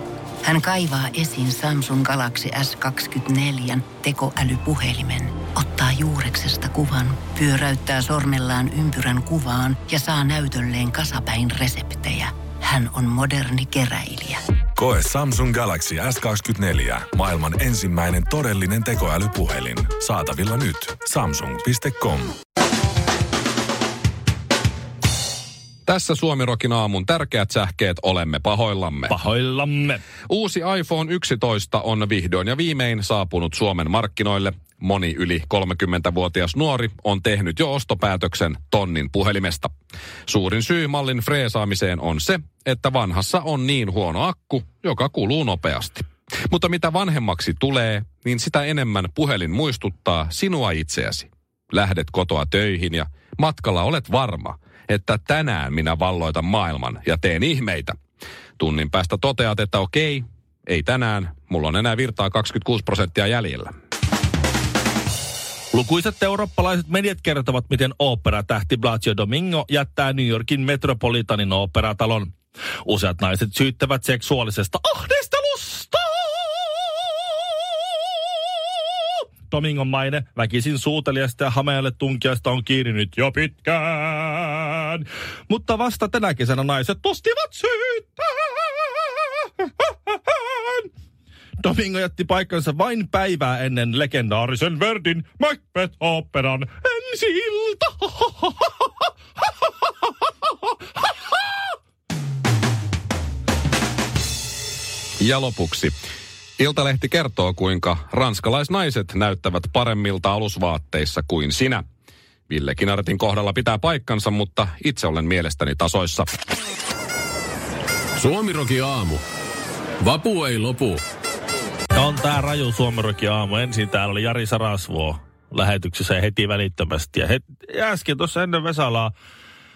Hän kaivaa esiin Samsung Galaxy S24 tekoälypuhelimen, ottaa juureksesta kuvan, pyöräyttää sormellaan ympyrän kuvaan ja saa näytölleen kasapäin reseptejä. Hän on moderni keräilijä. Koe Samsung Galaxy S24. Maailman ensimmäinen todellinen tekoälypuhelin. Saatavilla nyt. Samsung.com. Tässä Suomirokin aamun tärkeät sähkeet olemme pahoillamme. Pahoillamme. Uusi iPhone 11 on vihdoin ja viimein saapunut Suomen markkinoille. Moni yli 30-vuotias nuori on tehnyt jo ostopäätöksen tonnin puhelimesta. Suurin syy mallin freesaamiseen on se, että vanhassa on niin huono akku, joka kuluu nopeasti. Mutta mitä vanhemmaksi tulee, niin sitä enemmän puhelin muistuttaa sinua itseäsi. Lähdet kotoa töihin ja matkalla olet varma, että tänään minä valloitan maailman ja teen ihmeitä. Tunnin päästä toteat, että okei, ei tänään, mulla on enää virtaa 26 prosenttia jäljellä. Lukuisat eurooppalaiset mediat kertovat, miten oopperatähti Blasio Domingo jättää New Yorkin Metropolitanin oopperatalon. Useat naiset syyttävät seksuaalisesta ahdistelusta. Domingon maine väkisin suuteliasta ja hameelle tunkiasta on kiirinyt jo pitkään. Mutta vasta tänä kesänä naiset postivat syyttään. Domingo jätti paikkansa vain päivää ennen legendaarisen Verdin Macbeth-operan ensi ilta. Ja lopuksi. Iltalehti kertoo, kuinka ranskalaisnaiset näyttävät paremmilta alusvaatteissa kuin sinä. Ville Kinartin kohdalla pitää paikkansa, mutta itse olen mielestäni tasoissa. Suomirokin aamu. Vapu ei lopu. On tää raju Suomerokin aamu. Ensin täällä oli Jari Sarasvuo lähetyksessä ja heti välittömästi. Ja, het, ja äsken tuossa ennen Vesalaa